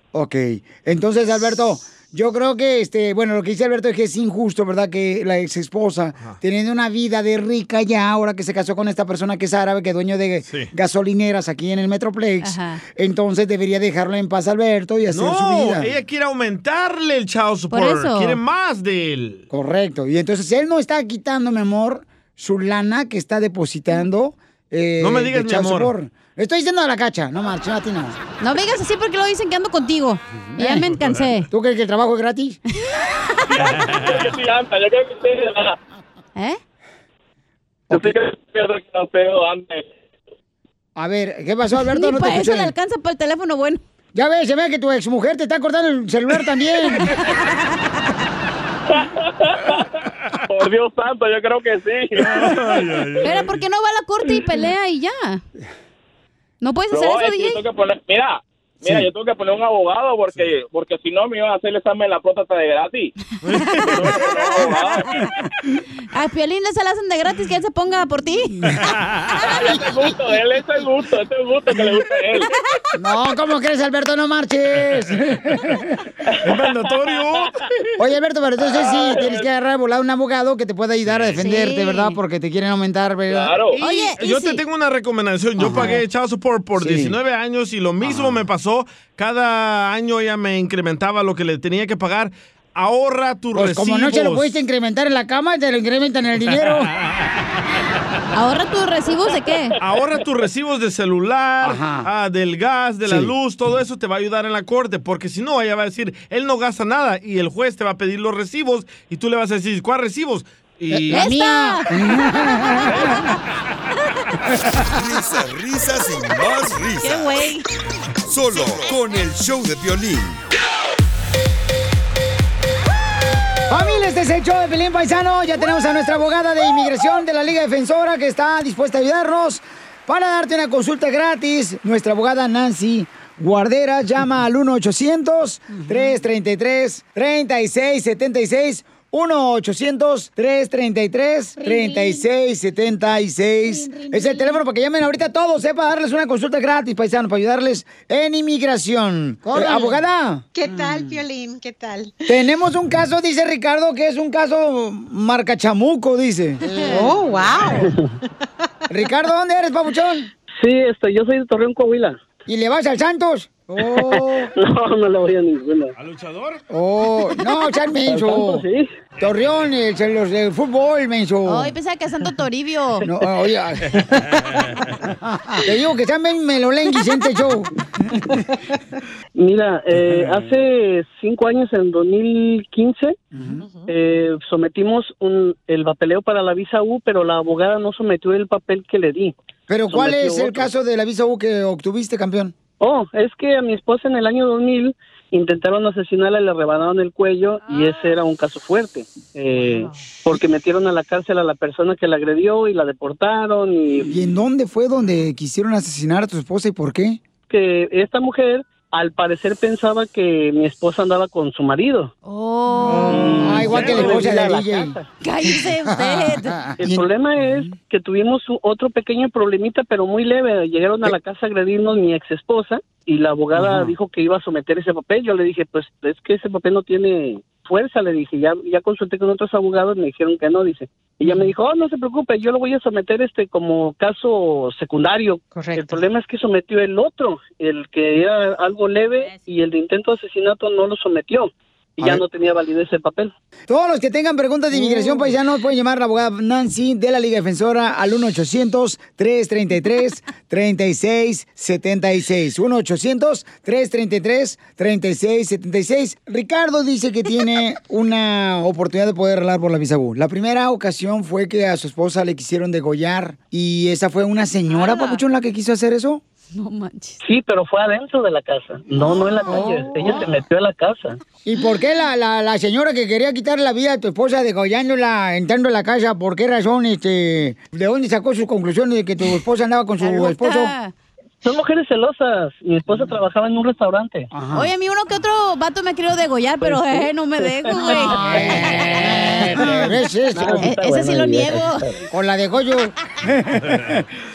Ok, entonces Alberto, yo creo que, este, bueno, lo que dice Alberto es que es injusto, ¿verdad? Que la ex esposa, teniendo una vida de rica ya, ahora que se casó con esta persona que es árabe, que es dueño de gasolineras aquí en el Metroplex, Ajá. entonces debería dejarlo en paz Alberto y hacer su No, vida. ella quiere aumentarle el chao support. eso. Quiere más de él. Correcto, y entonces él no está quitando, mi amor, su lana que está depositando. eh, No me digas, de mi child amor. support. Le Estoy diciendo a la cacha, no marcha, no a ti no. No me digas así porque lo dicen que ando contigo. Y ya me cansé. ¿Tú crees que el trabajo es gratis? Yo soy anda, yo creo que usted es anda. ¿Eh? Yo sí creo que usted es anda, pero anda. A ver, ¿qué pasó, Alberto? Ni no para te eso escuché. le alcanza para el teléfono bueno. Ya ves, se ve que tu exmujer te está cortando el celular también. Por Dios santo, yo creo que sí. Pero ¿por qué no va a la corte y pelea y ya? ¿No puedes hacer No, eso, es que yo DJ? tengo que poner- mira, mira, yo tengo que poner un abogado porque, porque si no me iban a hacer el examen de la próstata de gratis. A Piolín le se la hacen de gratis que él se ponga por ti. Este es gusto, de él este es gusto, este es gusto que le gusta a él. No, ¿cómo crees, Alberto? No marches. Es mandatorio. Oye, Alberto, pero entonces sí, tienes que agarrar volado un abogado que te pueda ayudar a defenderte, Sí. ¿verdad? Porque te quieren aumentar, ¿verdad? Y yo te tengo una recomendación. Yo pagué child support por Sí. 19 años y lo mismo me pasó. Cada año ella me incrementaba lo que le tenía que pagar. Ahorra tu Pues como no se lo recibos. pudiste incrementar en la cama, te lo incrementan en el dinero. ¿Ahorra tus recibos de qué? Ahorra tus recibos de celular, ah, del gas, de la Sí. luz, todo eso te va a ayudar en la corte, porque si no, ella va a decir, él no gasta nada y el juez te va a pedir los recibos y tú le vas a decir, ¿cuál recibos? Y... Eh, ¡La mía! Risas, risas y más risas. ¡Qué güey! Solo con el show de violín. Familia, este es el show de Pelín Paisano. Ya tenemos a nuestra abogada de inmigración de la Liga Defensora que está dispuesta a ayudarnos para darte una consulta gratis. Nuestra abogada Nancy Guardera llama al 1-800-333-3676. 1-800-333-3676. Es el teléfono para que llamen ahorita todos, ¿eh? Para darles una consulta gratis, paisano, para ayudarles en inmigración. Órale. Eh, abogada. ¿Qué tal, Piolín? ¿Qué tal? Tenemos un caso, dice Ricardo, que es un caso marca chamuco, dice. Oh, wow. Ricardo, ¿dónde eres, papuchón? Sí, este, yo soy de Torreón, Coahuila. ¿Y le vas al Santos? Oh, No, no le voy a ninguna. ¿Al luchador? oh, no, seas menso. Al Santos, sí. Torreón, el, los de fútbol, menso. Ay, pensaba que a Santo Toribio. No, ah, oye, te digo que sean bien melolenguis en este show. Mira, eh, hace cinco años, en 2015, eh, sometimos un, el papeleo para la visa U, pero la abogada no sometió el papel que le di. Pero ¿Cuál es el caso de la visa U que obtuviste, campeón? Oh, es que a mi esposa en el año 2000 intentaron asesinarla, le rebanaron el cuello y ese era un caso fuerte, eh, porque metieron a la cárcel a la persona que la agredió y la deportaron y ¿Y en dónde fue donde quisieron asesinar a tu esposa y por qué? que esta mujer al parecer pensaba que mi esposa andaba con su marido. Mm. Ah, igual que la esposa de la DJ. Cállese usted. El problema es que tuvimos u- otro pequeño problemita, pero muy leve. Llegaron a la casa a agredirnos mi ex esposa y la abogada Ajá. dijo que iba a someter ese papel. Yo le dije, pues es que ese papel no tiene fuerza, le dije. Ya, ya consulté con otros abogados, me dijeron que no, dice. Y ella me dijo, oh, no se preocupe, yo lo voy a someter este como caso secundario. El problema es que sometió el otro, el que era algo leve y el de intento de asesinato no lo sometió. Y A ya ver. no tenía validez el papel. Todos los que tengan preguntas de inmigración paisanos pueden llamar a la abogada Nancy de la Liga Defensora al 1-800-333-3676. 1-800-333-3676. Ricardo dice que tiene una oportunidad de poder hablar por la visa U. La primera ocasión fue que a su esposa le quisieron degollar y esa fue una señora, papuchón, la que quiso hacer eso. No manches. Oh. Sí, pero fue adentro de la casa. No, no en la calle. Ella se metió a la casa. ¿Y por qué la, la, la señora que quería quitar la vida a tu esposa degollándola, entrando a la casa, por qué razón, este, de dónde sacó sus conclusiones de que tu esposa andaba con su esposo? Ah. Son mujeres celosas. Mi esposa trabajaba en un restaurante. Oye, a mí uno que otro vato me quiero degollar, pero Pues, eh, no me dejo, güey. ah, Eh, ¿Ves eso? No, está E- ese sí bueno, lo ya, niego. Con la degollo.